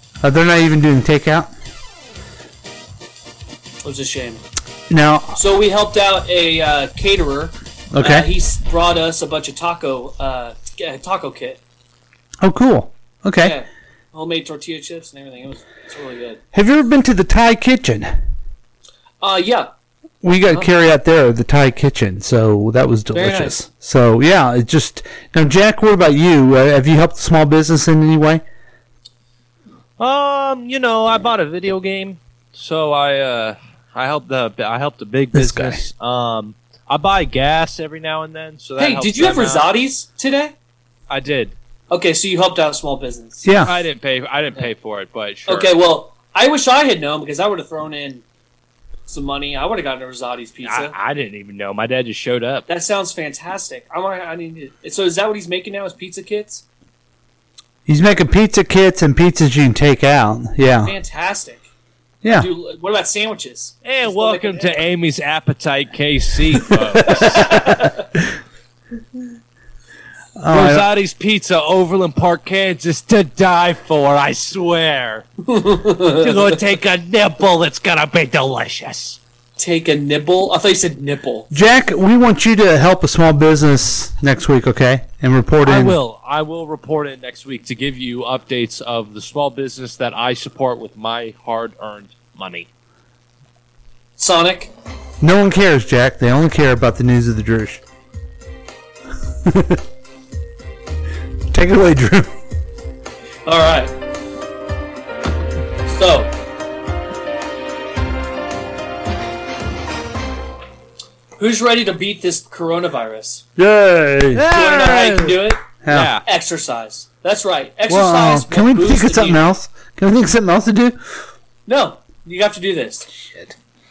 Uh, they're not even doing takeout It was a shame. now. So we helped out a uh, caterer. Okay. Uh, he s- brought us a bunch of taco uh, yeah, taco kit. Oh, cool. Okay. Yeah. Homemade tortilla chips and everything. It was it's really good. Have you ever been to the Thai kitchen? Uh, yeah. Uh-huh. We got carry out there, the Thai kitchen, so that was Very delicious. nice. So yeah, it just now, Jack. What about you? Uh, have you helped the small business in any way? Um, you know, I bought a video game, so I uh, I helped the I helped a big business. Um, I buy gas every now and then, so that Hey, helps did you have them out. risottis today? I did. Okay, so you helped out small business. I didn't pay. I didn't pay for it, but sure. Okay, well, I wish I had known because I would have thrown in some money. I would have gotten a risottis pizza. I, I didn't even know. My dad just showed up. that sounds fantastic. I want. I need. To, so is that what he's making now? Is pizza kits? He's making pizza kits and pizzas you can take out. Yeah, Fantastic. yeah. Do, what about sandwiches? And welcome to Amy's Appetite KC, folks. Oh, I don't- Rosati's Pizza, Overland Park, Kansas, to die for, I swear. You're going to take a nibble, it's going to be delicious. Take a nibble? I thought you said nipple. Jack, we want you to help a small business next week, okay? And report in. I will. I will report it next week to give you updates of the small business that I support with my hard earned money. Sonic. No one cares, Jack. They only care about the news of the Drush. take it away, Drew. All right. So, Who's ready to beat this coronavirus? Yay! You wanna know how you can do it? How? Yeah. Exercise. That's right. Wow. Exercise. Can will we think boost of something immune- else? Can we think of something else to do? No, you have to do this.